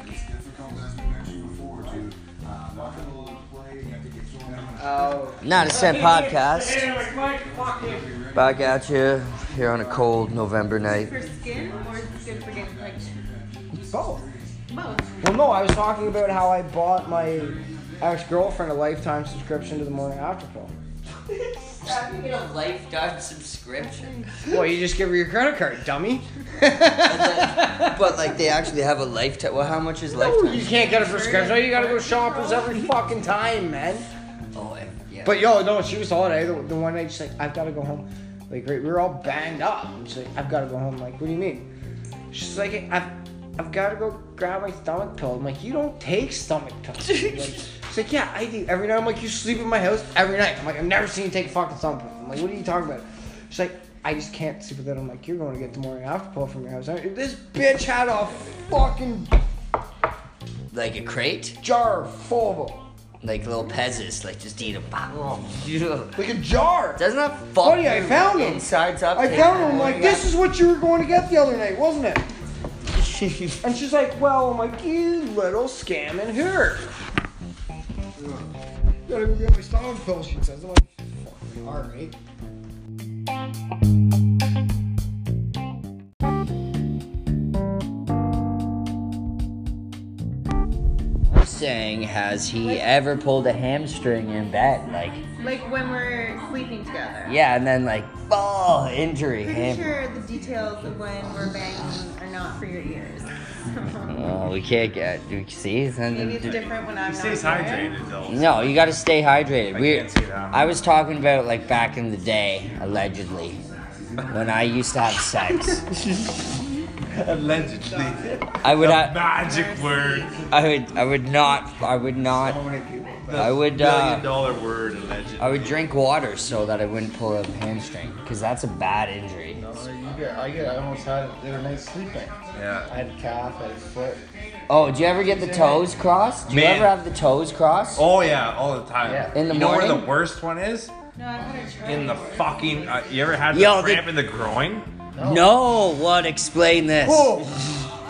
difficult, as we mentioned before, to uh, lock a little play. You have to get thrown out. Oh, Not a set podcast. Hey, Mike, fuck you. Back at you here on a cold November night. For skin or is it good for getting pregnant? both. Both. Well, no, I was talking about how I bought my ex girlfriend a lifetime subscription to the Morning After Pill. How do you get a lifetime subscription? Well, you just give her your credit card, dummy. But like they actually have a lifetime. Well, how much is No, lifetime? you can't get it for subscription. You gotta go shoppers every fucking time, man. Oh, I- yeah. But yo, no, she was holiday. The, the one night she's like, I've gotta go home. Like, great, we were all banged up. And she's like, I've gotta go home. I'm like, what do you mean? She's like, I've, I've gotta go grab my stomach pill. I'm like, you don't take stomach pills. Like, she's like, yeah, I do. Every night, I'm like, you sleep in my house every night. I'm like, I've never seen you take a fucking stomach pill. I'm like, what are you talking about? She's like, I just can't sleep with it. I'm like, you're going to get the morning after pill from your house. aren't you?" This bitch had a fucking like a crate, jar full of them. like little pezzas, like just eat a bottle. Doesn't Like a jar. that fuck? Funny, Oh, I you found 'em. Insides up. I take found the them like morning this is what you were going to get the other night, wasn't it? after- And she's like, well, I'm like, you little scamming her. Gotta go get my stomach pill, she says. I'm like, fucking alright. Saying, has he ever pulled a hamstring in bed? Like, Like when we're sleeping together. yeah, and then like, oh, injury. Pretty Ham- sure the details of when we're banging are not for your ears. Oh, we can't get. Do you see? Maybe it's different when I'm Stays not there. hydrated though. No, you got to stay hydrated. I we, can't see that. I was talking about like back in the day, allegedly, when I used to have sex. Allegedly. I would, ha- Magic word. I would, I would not, I would not, many people? I would, uh, Billion dollar word, allegedly. I would drink water so that I wouldn't pull a hamstring, because that's a bad injury. You get, I get, I almost had it the other night sleeping. Yeah. I had calf, I had foot. Oh, do you ever get the toes crossed? Do you Man. ever have the toes crossed? Oh yeah, all the time. Yeah. In the you know where the morning? worst one is? No, I want to try. In the fucking. Uh, you ever had the Yo, the- cramp in the groin? Oh. No, what? Explain this. Oh,